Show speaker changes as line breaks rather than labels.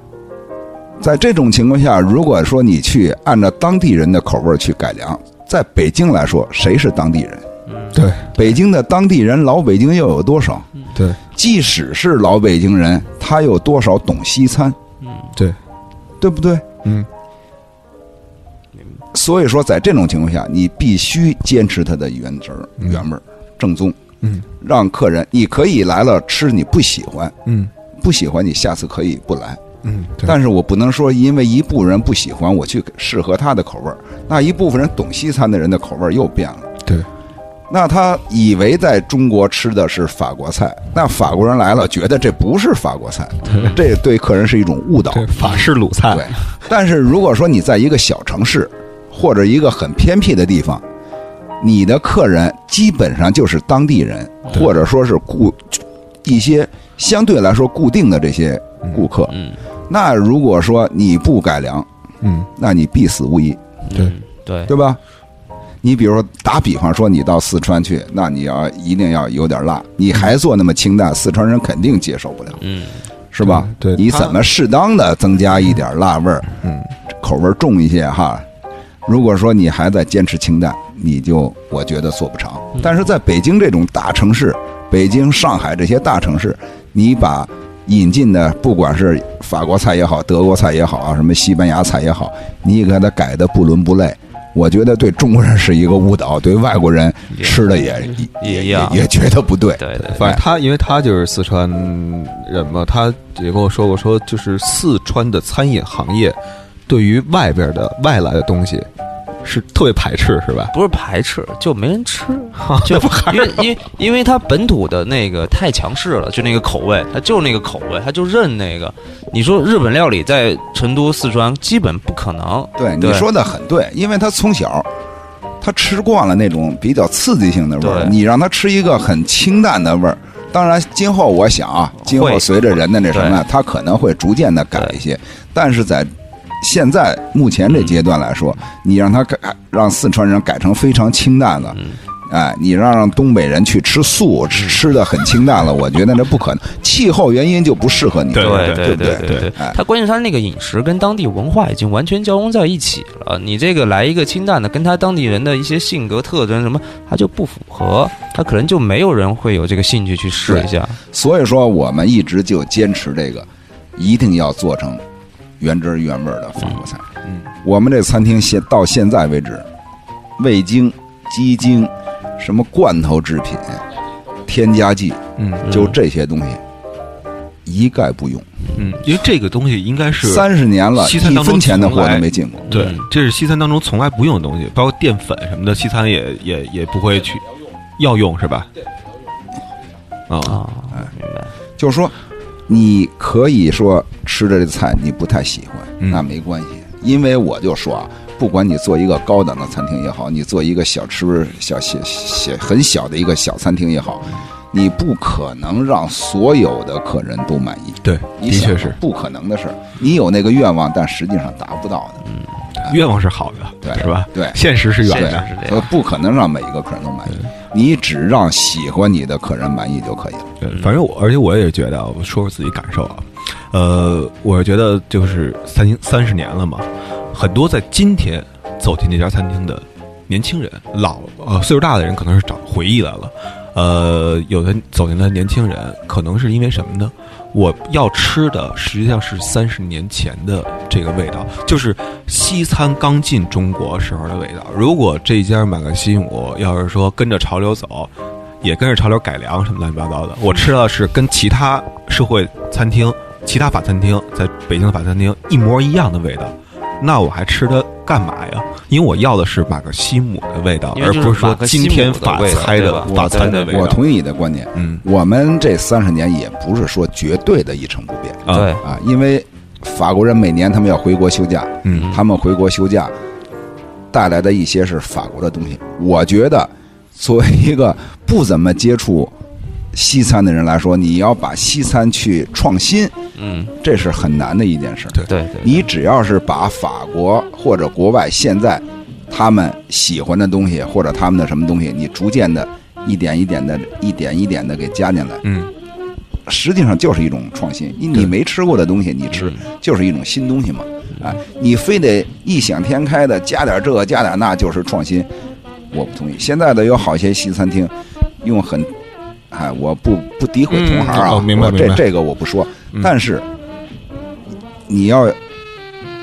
在这种情况下，如果说你去按照当地人的口味儿去改良，在北京来说，谁是当地人？
对，
北京的当地人，老北京又有多少？
对，
即使是老北京人，他有多少懂西餐？
嗯，
对不对？
嗯，
所以说，在这种情况下，你必须坚持它的原汁儿、
嗯
原味儿、正宗。
嗯，
让客人，你可以来了吃你不喜欢，
嗯
不喜欢你下次可以不来。
嗯，对
但是我不能说因为一部分人不喜欢，我去适合他的口味儿，那一部分人懂西餐的人的口味儿又变了。
对，
那他以为在中国吃的是法国菜，那法国人来了觉得这不是法 国菜，这对客人是一种误导。
对法式鲁菜
对，但是如果说你在一个小城市或者一个很偏僻的地方，你的客人基本上就是当地人，
对
或者说是固一些相对来说固定的这些顾客。
嗯
那如果说你不改良，
嗯
那你必死无疑，
对
嗯对
对吧？你比如说，打比方说，你到四川去，那你要一定要有点辣，你还做那么清淡，四川人肯定接受不了，
嗯
是吧？
对对
你怎么适当的增加一点辣味儿，
嗯，
口味儿重一些哈？如果说你还在坚持清淡，你就我觉得做不长。
嗯
但是在北京这种大城市，北京、上海这些大城市，你把引进的不管是法国菜也好、德国菜也好啊，什么西班牙菜也好，你给它改的不伦不类，我觉得对中国人是一个误导，对外国人
也
吃的也
也
也
一样
也觉得不对。
对对，
反正他，因为他就是四川人嘛，他也跟我说过，说就是四川的餐饮行业对于外边的外来的东西是特别排斥，是吧？
不是排斥，就没人吃，就因为因为因为它本土的那个太强势了，就那个口味，它就是那个口味，它就认那个。你说日本料理在成都、四川基本不可能，
对，你
对
说的很对，因为他从小他吃惯了那种比较刺激性的味儿，
对
你让他吃一个很清淡的味儿。当然，今后我想啊，今后
会
随着人的那什么，他可能会逐渐的改一些，但是在现在目前这阶段来说，你让他改，让四川人改成非常清淡的。
嗯
哎，你让让东北人去吃素，吃吃的很清淡了，我觉得那不可能。气候原因就不适合你，
对
对
对不
对对
对
哎
它关键是它那个饮食跟当地文化已经完全交融在一起了。你这个来一个清淡的，跟他当地人的一些性格特征什么，它就不符合，它可能就没有人会有这个兴趣去试一下。
所以说，我们一直就坚持这个，一定要做成原汁原味的法国菜。
嗯，
我们这餐厅现到现在为止，味精、鸡精、什么罐头制品、添加剂，
嗯
就这些东西。一概不用，
嗯，因为这个东西应该嗯是
三十年了，
西餐
一
当中
分钱的
从
货都
来
没进过。
对，这是西餐当中从来不用的东西，包括淀粉什么的，西餐也也也不会去要用，是吧？啊、
啊，明白。
就是说，你可以说吃的这菜你不太喜欢，
嗯
那没关系，因为我就说啊，不管你做一个高档的餐厅也好，你做一个小吃小小小很小的一个小餐厅也好，你不可能让所有的客人都满意。
对，
你
的确
想
是
不可能的事儿，你有那个愿望，但实际上达不到的。
愿望是好的，
对
是吧？
对
现实是远
对
的。
是这样
所以不可能让每一个客人都满意，你只让喜欢你的客人满意就可以了。
对，反正我，而且我也觉得啊，我说说自己感受啊，呃，我是觉得就是三三十年了嘛，很多在今天走进这家餐厅的年轻人，老呃岁数大的人可能是找回忆来了，呃，有的走进来的年轻人，可能是因为什么呢？我要吃的实际上是三十年前的这个味道，就是西餐刚进中国时候的味道。如果这家马克西姆要是说跟着潮流走，也跟着潮流改良什么乱七八糟的，我吃到的是跟其他社会餐厅、其他法餐厅在北京的法餐厅一模一样的味道，那我还吃它干嘛呀？因为我要的是马克西姆的味道，
因为
而
就是
不是说
马克西姆
今
的
天法
味道
餐
对
的
吧
法餐的
对
味
我
道。
同意你的观点，
嗯
我们这三十年也不是说绝对的一成不变，
啊
对，
啊，因为法国人每年他们要回国休假，
嗯
他们回国休假带来的一些是法国的东西。我觉得，作为一个不怎么接触西餐的人来说，你要把西餐去创新，
嗯，
这是很难的一件事儿。
对对，
你只要是把法国或者国外现在他们喜欢的东西或者他们的什么东西，你逐渐的一点一点的、一点一点的给加进来，
嗯，
实际上就是一种创新。你
对
你没吃过的东西，你吃
嗯
就是一种新东西嘛。
嗯
哎，你非得异想天开的加点这加点那，就是创新，我不同意。现在的有好些西餐厅用很，哎，我不不诋毁同行啊，
嗯哦明白
我
明
这
白
这个我不说，
嗯
但是你要。